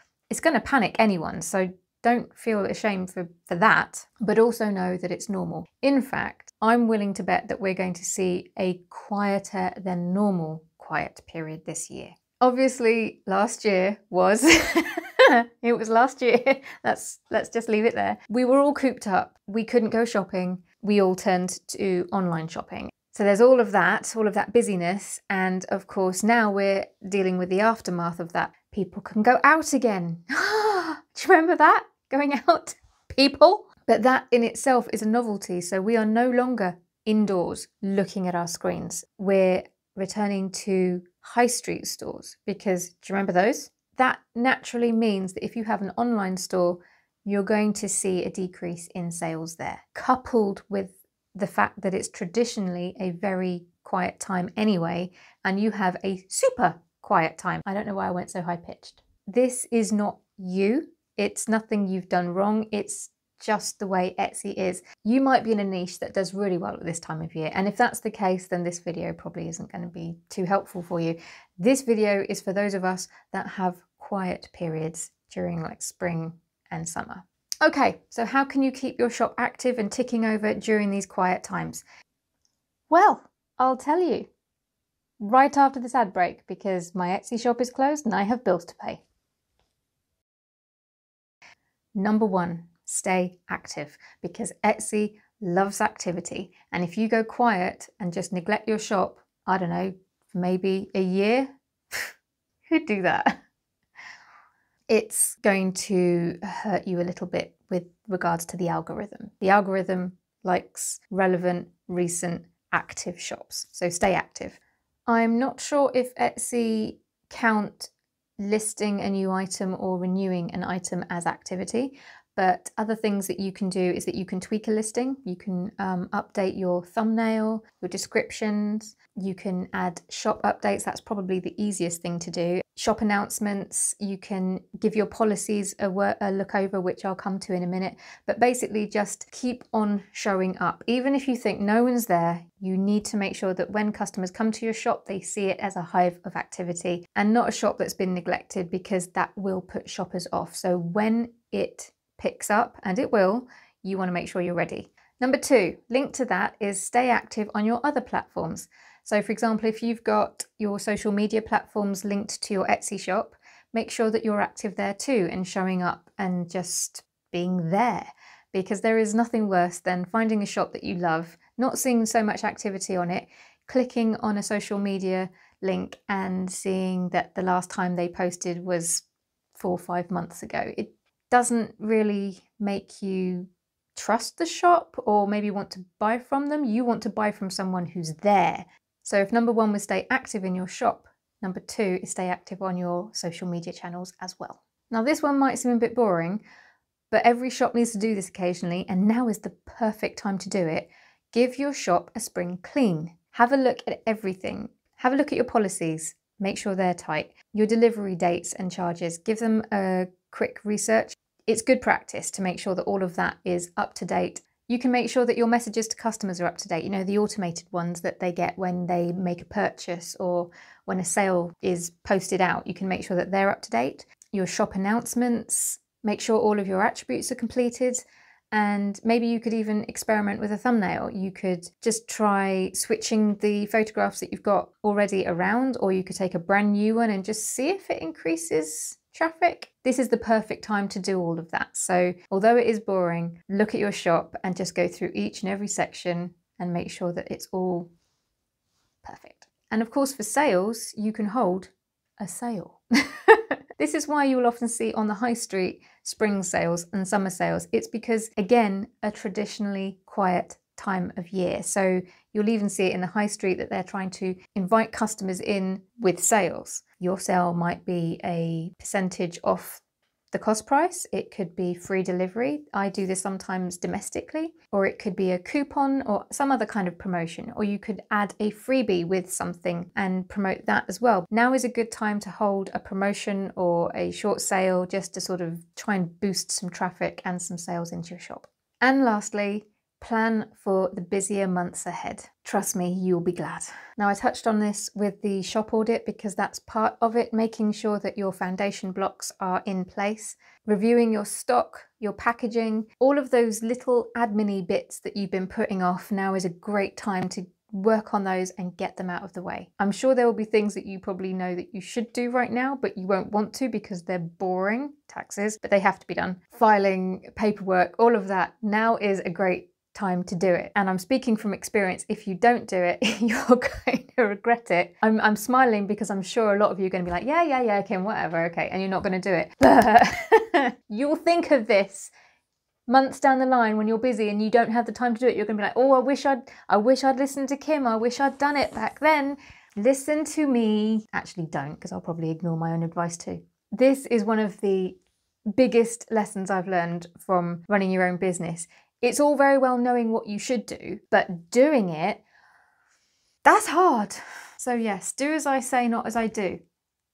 it's going to panic anyone. So don't feel ashamed for, for that, but also know that it's normal. In fact, I'm willing to bet that we're going to see a quieter than normal quiet period this year. Obviously, last year was it was last year. That's let's just leave it there. We were all cooped up. We couldn't go shopping. We all turned to online shopping. So there's all of that, all of that busyness, and of course now we're dealing with the aftermath of that. People can go out again. Do you remember that? Going out, people. But that in itself is a novelty. So we are no longer indoors looking at our screens. We're returning to high street stores because do you remember those? That naturally means that if you have an online store, you're going to see a decrease in sales there, coupled with the fact that it's traditionally a very quiet time anyway, and you have a super quiet time. I don't know why I went so high pitched. This is not you. It's nothing you've done wrong. It's just the way Etsy is. You might be in a niche that does really well at this time of year. And if that's the case, then this video probably isn't going to be too helpful for you. This video is for those of us that have quiet periods during like spring and summer. Okay, so how can you keep your shop active and ticking over during these quiet times? Well, I'll tell you right after this ad break because my Etsy shop is closed and I have bills to pay. Number one, stay active because Etsy loves activity. And if you go quiet and just neglect your shop, I don't know, maybe a year, who'd do that? It's going to hurt you a little bit with regards to the algorithm. The algorithm likes relevant, recent, active shops. So stay active. I'm not sure if Etsy count listing a new item or renewing an item as activity. But other things that you can do is that you can tweak a listing, you can um, update your thumbnail, your descriptions, you can add shop updates. That's probably the easiest thing to do. Shop announcements, you can give your policies a, a look over, which I'll come to in a minute. But basically, just keep on showing up. Even if you think no one's there, you need to make sure that when customers come to your shop, they see it as a hive of activity and not a shop that's been neglected because that will put shoppers off. So when it picks up, and it will, you want to make sure you're ready. Number two, linked to that is stay active on your other platforms. So, for example, if you've got your social media platforms linked to your Etsy shop, make sure that you're active there too and showing up and just being there. Because there is nothing worse than finding a shop that you love, not seeing so much activity on it, clicking on a social media link and seeing that the last time they posted was four or five months ago. It doesn't really make you trust the shop or maybe want to buy from them. You want to buy from someone who's there. So if number one was stay active in your shop, Number two is stay active on your social media channels as well. Now, this one might seem a bit boring, but every shop needs to do this occasionally, and now is the perfect time to do it. Give your shop a spring clean. Have a look at everything. Have a look at your policies. Make sure they're tight. Your delivery dates and charges. Give them a quick research. It's good practice to make sure that all of that is up to date. You can make sure that your messages to customers are up to date. You know, the automated ones that they get when they make a purchase or when a sale is posted out. You can make sure that they're up to date. Your shop announcements, make sure all of your attributes are completed. And maybe you could even experiment with a thumbnail. You could just try switching the photographs that you've got already around, or you could take a brand new one and just see if it increases traffic. This is the perfect time to do all of that. So, although it is boring, look at your shop and just go through each and every section and make sure that it's all perfect. And of course, for sales, you can hold a sale. this is why you will often see on the high street spring sales and summer sales. It's because, again, a traditionally quiet time of year. So you'll even see it in the high street that they're trying to invite customers in with sales. Your sale might be a percentage off the cost price. It could be free delivery. I do this sometimes domestically, or it could be a coupon or some other kind of promotion, or you could add a freebie with something and promote that as well. Now is a good time to hold a promotion or a short sale just to sort of try and boost some traffic and some sales into your shop. And lastly, Plan for the busier months ahead. Trust me, you'll be glad. Now, I touched on this with the shop audit because that's part of it, making sure that your foundation blocks are in place, reviewing your stock, your packaging, all of those little admin bits that you've been putting off. Now is a great time to work on those and get them out of the way. I'm sure there will be things that you probably know that you should do right now, but you won't want to because they're boring taxes, but they have to be done. Filing, paperwork, all of that. Now is a great time to do it. And I'm speaking from experience. If you don't do it, you're going to regret it. I'm, I'm smiling because I'm sure a lot of you are going to be like, yeah, yeah, yeah, Kim, whatever, okay. And you're not going to do it. But you'll think of this months down the line when you're busy and you don't have the time to do it. You're going to be like, oh, I wish I'd, I wish I'd listened to Kim. I wish I'd done it back then. Listen to me. Actually, don't because I'll probably ignore my own advice too. This is one of the biggest lessons I've learned from running your own business it's all very well knowing what you should do, but doing it, that's hard. So, yes, do as I say, not as I do.